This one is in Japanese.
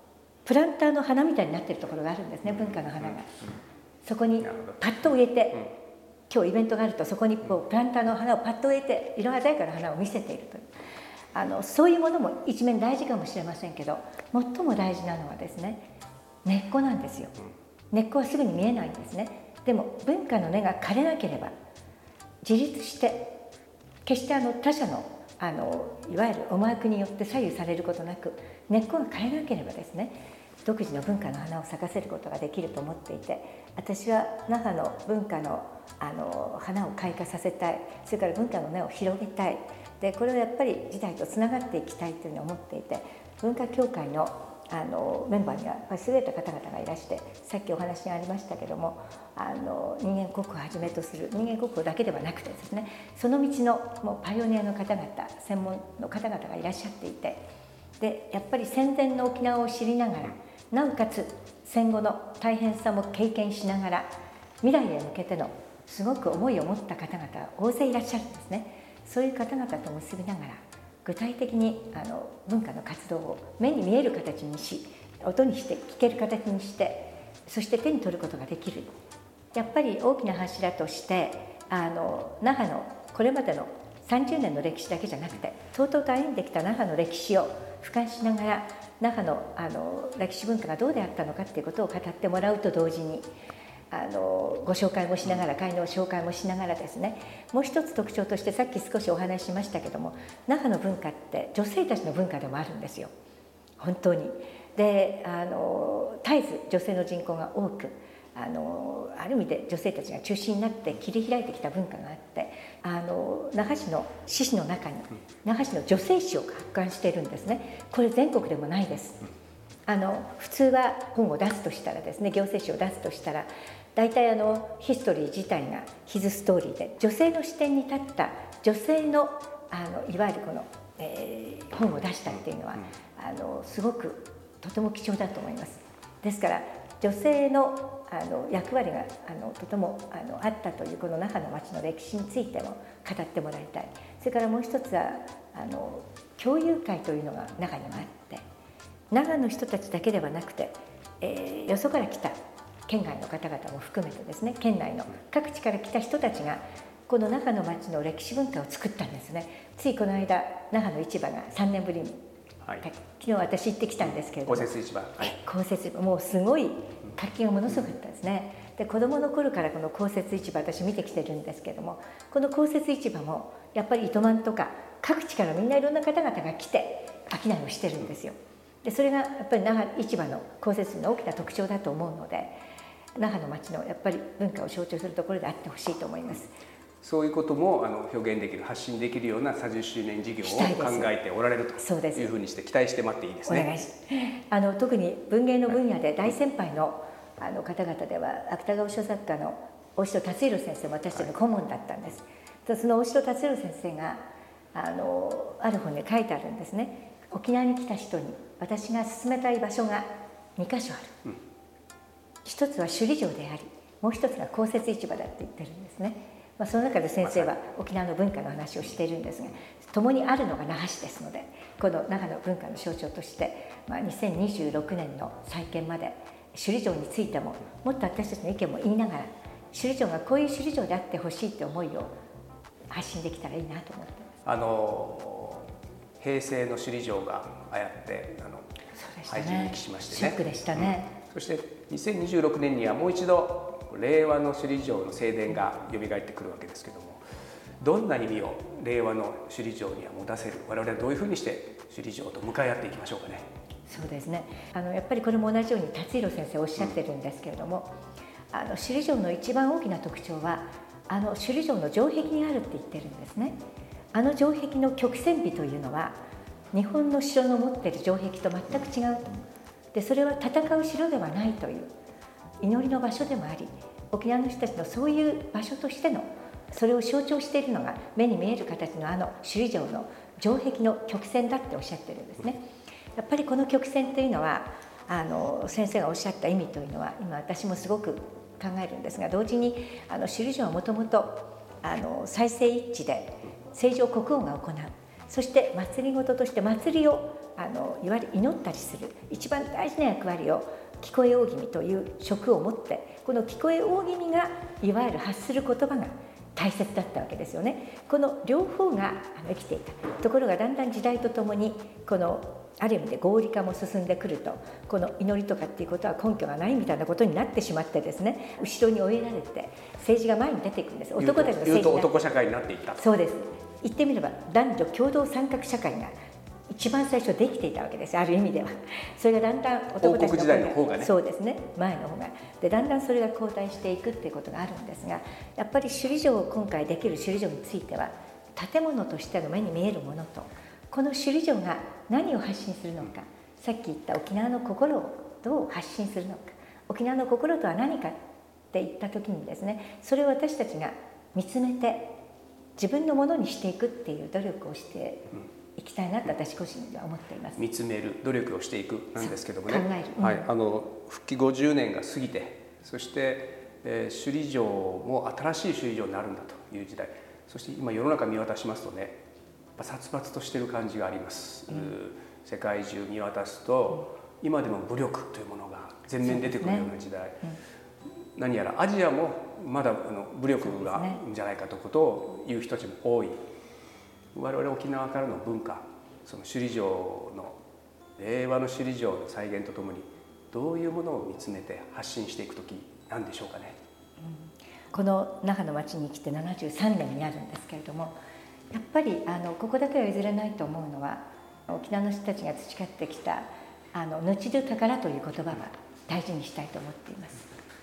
プランターの花みたいになってるところがあるんですね文化の花が。そこにパッと植えて今日イベントがあるとそこにこうプランターの花をパッと植えて色鮮やかな花を見せているという。あのそういうものも一面大事かもしれませんけど最も大事なのはですね根っこなんですよ。根っこはすぐに見えないんですね。でも文化の根が枯れなければ自立して決してあの他者のあのいわゆる思惑によって左右されることなく根っこが枯れなければですね独自の文化の花を咲かせることができると思っていて私は那覇の文化のあの花を開花させたいそれから文化の根を広げたい。でこれをやっぱり時代とつながっていきたいというふうに思っていて文化協会のあのメンバーにはやっぱり優れた方々がいらしてさっきお話にありましたけどもあの人間国宝をはじめとする人間国宝だけではなくてですねその道のもうパイオニアの方々専門の方々がいらっしゃっていてでやっぱり戦前の沖縄を知りながらなおかつ戦後の大変さも経験しながら未来へ向けてのすごく思いを持った方々大勢いらっしゃるんですね。そういう方々と結びながら具体的にあの文化の活動を目に見える形にし音にして聞ける形にしてそして手に取ることができる。やっぱり大きな柱としてあの那覇のこれまでの30年の歴史だけじゃなくてとうとうと歩んできた那覇の歴史を俯瞰しながら那覇のあの歴史文化がどうであったのかっていうことを語ってもらうと同時にあのご紹介もしながら会の紹介もしながらですねもう一つ特徴としてさっき少しお話ししましたけども那覇の文化って女性たちの文化でもあるんですよ本当に。であの絶えず女性の人口が多くあのある意味で女性たちが中心になって切り開いてきた文化があってあの那覇市の市史の中に那覇市の女性史を発刊しているんですねこれ全国でもないです。あの普通は本を出すとしたらですね行政史を出すとしたら大体あのヒストリー自体がヒズストーリーで女性の視点に立った女性のあのいわゆるこの、えー、本を出したっていうのは、あのすごくとても貴重だと思います。ですから女性のあの役割があのとてもあのあったというこの那覇の町の歴史についても語ってもらいたい。それからもう一つはあの共有会というのが中にもあって長野の人たちだけではなくて、えー、よそから来た県外の方々も含めてですね県内の各地から来た人たちがこの那覇の町の歴史文化を作ったんですね。ついこの間那覇の市場が3年ぶりに、はい、昨日私行ってきたんですけれども。公設市場、はい、公設もうすごい活気がものすごかったですね。で子どもの頃からこの公設市場私見てきてるんですけれどもこの公設市場もやっぱり糸満とか各地からみんないろんな方々が来て商いをしてるんですよ。でそれがやっぱり那覇市場の公設の大きな特徴だと思うので那覇の町のやっぱり文化を象徴するところであってほしいと思います。そういうこともあの表現できる発信できるような30周年事業を考えておられるというふうにして期待して待っていいですね。お願いしあの特に文芸の分野で大先輩のあの方々では芥川賞作家の大城達弘先生も私たちの顧問だったんです。はい、その大城達弘先生があのある本に書いてあるんですね。沖縄に来た人に私が進めたい場所が2か所ある。うん一つは首里城でありもう一つが公設市場だって言ってるんですね、まあ、その中で先生は沖縄の文化の話をしているんですが共にあるのが那覇市ですのでこの那覇の文化の象徴として、まあ、2026年の再建まで首里城についてももっと私たちの意見も言いながら首里城がこういう首里城であってほしいって思いを発信できたらいいなと思ってます。あの平成の首里城がああやってあの廃人にしましてね。ショックでしたね。うん、そして2026年にはもう一度令和の首里城の正殿が蘇ってくるわけですけどもどんな意味を令和の首里城には持たせる我々はどういうふうにして首里城と向かい合っていきましょうかね。そうですねあのやっぱりこれも同じように達弘先生おっしゃってるんですけれども、うん、あの首里城の一番大きな特徴はあの首里城の城壁にあるって言ってるんですね。あの城壁の曲線美というのは日本の城の持ってる城壁と全く違うとでそれは戦う城ではないという祈りの場所でもあり沖縄の人たちのそういう場所としてのそれを象徴しているのが目に見える形のあの首里城の城壁の曲線だっておっしゃってるんですね。やっぱりこの曲線というのはあの先生がおっしゃった意味というのは今私もすごく考えるんですが同時にあの首里城はもともと再生一致で正常国王が行うそして祭りごととして祭りをあのいわゆる祈ったりする一番大事な役割を聞こえ大気味という職を持ってこの聞こえ大気味がいわゆる発する言葉が大切だったわけですよね。この両方が生きていた。ところがだんだん時代とともにこのある意味で合理化も進んでくるとこの祈りとかっていうことは根拠がないみたいなことになってしまってですね。後ろに追いやられて政治が前に出ていくんです。男たちの政治が。男社会になっていった。そうです。言ってみれば男女共同参画社会が一番最初できていたわけです。ある意味では。それがだんだん男たちの方が、ね、そうですね。前の方が。でだんだんそれが後退していくっていうことがあるんですがやっぱり首里城を今回できる首里城については建物としての目に見えるものとこの首里城が何を発信するのかさっき言った沖縄の心をどう発信するのか沖縄の心とは何かって言った時にですねそれを私たちが見つめて自分のものにしていくっていう努力をしていきたいなと私個人では思っています。見つめる努力をしていくなんですけどもね。考える、うん、はい、あの復帰50年が過ぎてそして、えー、首里城も新しい首里城になるんだという時代。そして今世の中見渡しますとね殺伐としてる感じがあります、うん、世界中見渡すと、うん、今でも武力というものが全面に出てくるような時代、ね。うん、何やらアジアもまだあの武力がいいんじゃないかということを言う人たちも多い我々沖縄からの文化その首里城の令和の首里城の再現とともにどういうものを見つめて発信していく時なんでしょうかね、うん。この那覇の町に来て73年になるんですけれどもやっぱりあのここだけは譲れないと思うのは沖縄の人たちが培ってきた「あのぬちる宝」という言葉は大事にしたいと思っています。